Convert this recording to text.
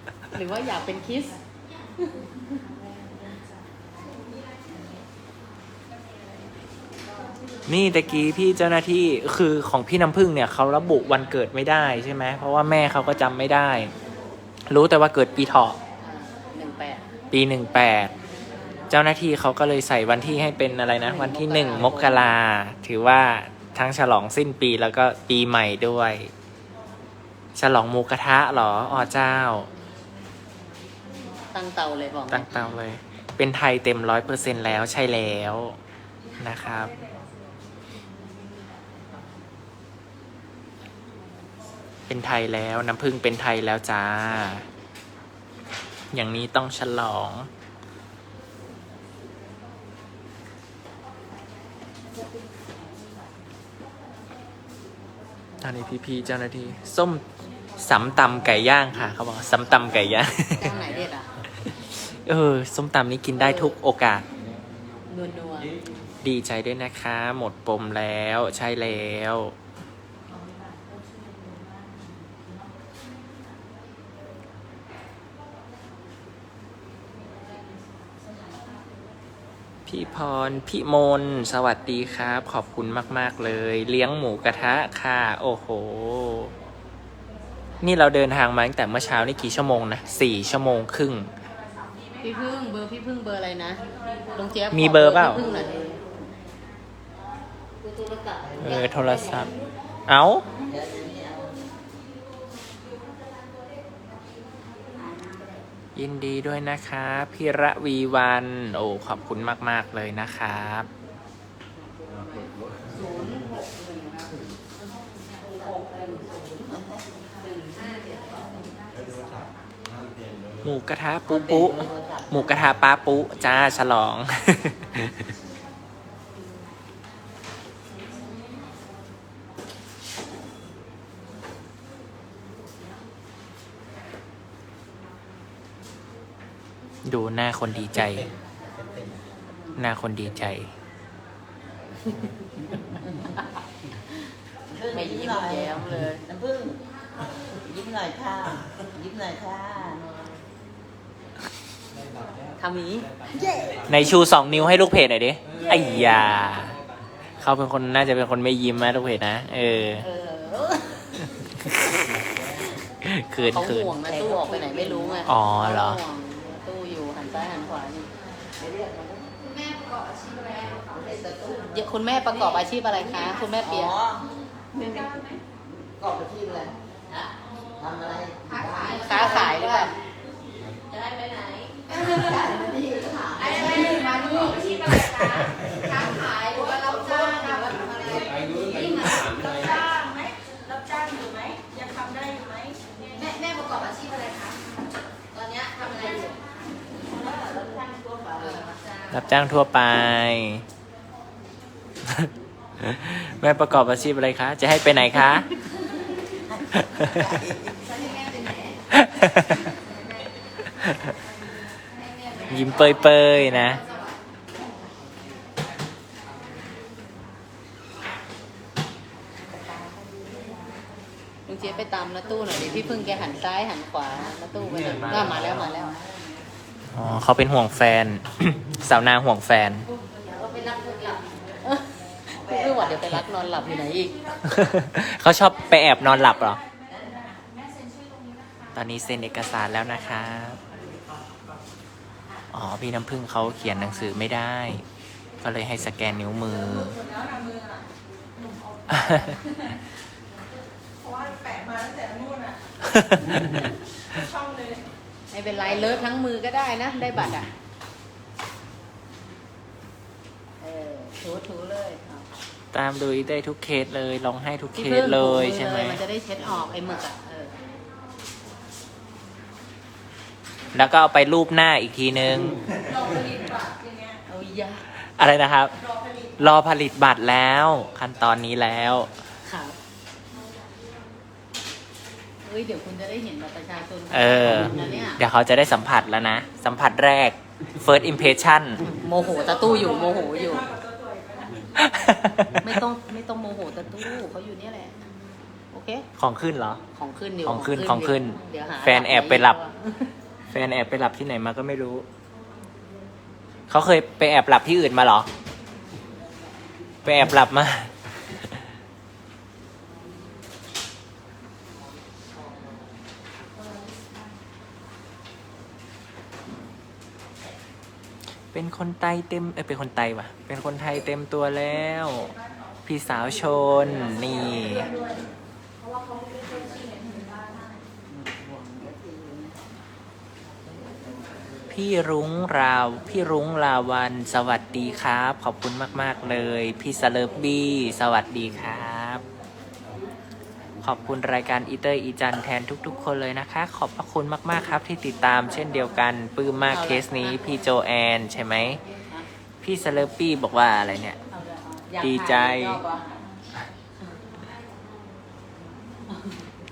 หรือว่าอยากเป็นคิสนี่ตะกี้พี่เจ้าหน้าที่คือของพี่น้ำพึ่งเนี่ยเขาระบุวันเกิดไม่ได้ใช่ไหมเพราะว่าแม่เขาก็จำไม่ได้ รู้แต่ว่าเกิดปีเถาะหนึ่งแปดปีหนึ่งแปดเจ้าหน้าที่เขาก็เลยใส่วันที่ให้เป็นอะไรนะ วันที่หนึ่งมกราถือว่าทั้งฉลองสิ้นปีแล้วก็ปีใหม่ด้วย ฉลองหมูกระทะเหรออ๋อเจ้า ตั้งเตาเลยบอกตั้งเตาเลย เป็นไทยเต็มร้อยเปอร์เซ็นแล้วใช่แล้วนะครับ เป็นไทยแล้วน้ำพึ่งเป็นไทยแล้วจ้า อย่างนี้ต้องฉลองอันนี้พี่ๆเจ้าหน้าที่ส้มสำตำไก่ย่างค่ะ เขาบอกว่าสำตำไก่ย่างแจ้งไหนเด็ดอะ เออ ส้มตำนี้กินได้ทุกโอกาส นัวนัวดีใจด้วยนะคะ หมดปมแล้ว ใช่แล้ว พี่พร พี่มน สวัสดีครับ ขอบคุณมาก ๆ เลย เลี้ยงหมูกระทะค่ะ โอ้โห นี่เราเดินทางมาตั้งแต่เมื่อเช้านี่กี่ชั่วโมงนะสี่ชั่วโมงครึ่ง พี่พึ่งเบอร์พี่พึ่งเบอร์อะไรนะลุงเจี๊ยบมีเบอร์เปล่า พี่พึ่งหน่อยดิเออโทรศัพท์ เอายินดีด้วยนะคะพี่ระวีวัน โอ้ ขอบคุณมาก ๆ เลยนะครับ หมูกระทะปุ๊ปุ๊ หมูกระทะป้าปุ๊จ้าฉลอง ดูหน้าคนดีใจ หน้าคนดีใจ ไม่ยิ้มแย้มเลย น้ำผึ้งยิ้มหน่อยค่ะ ยิ้มหน่อยค่ะ ทำนี้ในชูสองนิ้วให้ลูกเพจหน่อยดิไอ้ยาเขาเป็นคนน่าจะเป็นคนไม่ยิ้มนะลูกเพจนะ เออเออเขินเขาเขินห่วงนะตู้ออกไปไหนไม่รู้ไงอ๋อเหรอขาห่วงตู้อยู่หันซ้ายหันขวานี่แม่ประกอบอาชีพอะไรคะเดี๋ยวคุณแม่ประกอบอาชีพอะไรคะ คุณแม่เปียอ๋อประกอบอาชีพอะไรทำอะไร ค้าขาย ค้าขายหรือเปล่าจะได้ไปไหน ไอ้ไม่ได้มาดูอาชีพอะไรคะค้าขายหรือว่ารับจ้างหรือว่าทำอะไรยิ่งอะรับจ้างไหมรับจ้างอยู่ไหมยังทำได้อยู่ไหมแม่แม่ประกอบอาชีพอะไรคะตอนเนี้ยทำอะไรอยู่รับจ้างทั่วไปรับจ้างทั่วไป แม่ประกอบอาชีพอะไรคะ จะให้ไปไหนคะจะให้แม่ไปไหนให้แม่ไปไหน ยิ้มเปยๆนะ ลุงเจี๊ยบไปตามน้าตู้หน่อยดิพี่พึ่งแกหันซ้ายหันขวาน้าตู้ไปหน่อยเนี่ยมาก็มาแล้วมาแล้วอ๋อเขาเป็นห่วงแฟน สาวนาห่วงแฟนก็ไปรับทุกอย่างพี่พึ่งบอกเดี๋ยวไปรักนอนหลับอยู่ไหนอีกเขาชอบไปแอบนอนหลับเหรอ ตอนนี้เซ็นเอกสารแล้วนะครับ อ๋อ พี่น้ำพึ่งเขาเขียนหนังสือไม่ได้ ก็เลยให้สแกนนิ้วมือแล้วนะมืออะเพราะว่าแปะมาตั้งแต่นู่นอะ ช่องเลย ไม่เป็นไรเลอะทั้งมือก็ได้นะ ได้บัตรอะ เออถูถูๆเลยเอาตามดูได้ทุกเคสเลยลองให้ทุกเคพี่สพึ่งเลยถูมือใช่ไหม มันจะได้เช็ดออกไอ้หมึกอะ เออ แล้วก็เอาไปรูปหน้าอีกทีนึง รอผลิตบัตรอย่างเงี้ยเอายาอะไรนะครับ รอผลิตรอผลิตบัตรแล้ว ขั้นตอนนี้แล้ว ครับเฮ้ยเดี๋ยวคุณจะได้เห็นบัตรประชาชนเออขงคุณนะเนี่ยเดี๋ยวเขาจะได้สัมผัสแล้วนะ สัมผัสแรก first impression โมโหตะตู้อยู่โมโหอยู่มากกว่าตัวตัวอีกนะไม่ต้องไม่ต้องโมโหตะตู้เขาอยู่เนี่ยแหละ โอเค ของขึ้นเหรอ ของขึ้นอยู่ของขึ้นของขึ้น เดี๋ยวหาแฟนแอบไปหลับ แฟนแอบไปหลับที่ไหนมาก็ไม่รู้ เขาเคยไปแอบหลับที่อื่นมาเหรอ ไปแอบหลับมา เป็นคนไตเต็ม เอ้ยเป็นคนไตวะเป็นคนไทยเต็มตัวแล้ว พี่สาวชน นี่พี่รุ้ งราว พี่รุ้งลาวัน สวัสดีครับ ขอบคุณมาก ๆ เลย พี่สเลอร์บี้ สวัสดีครับ ขอบคุณรายการอีเตอร์อีจันแทนทุก ๆ คนเลยนะคะ ขอบพระคุณมากๆครับที่ติดตามเช่นเดียวกันปลื้มมากเคสนี้พี่โจแอน ใช่ไหม พี่สเลอร์บี้บอกว่าอะไรเนี่ยอยากดีใจถ่ายอีกรอบวะ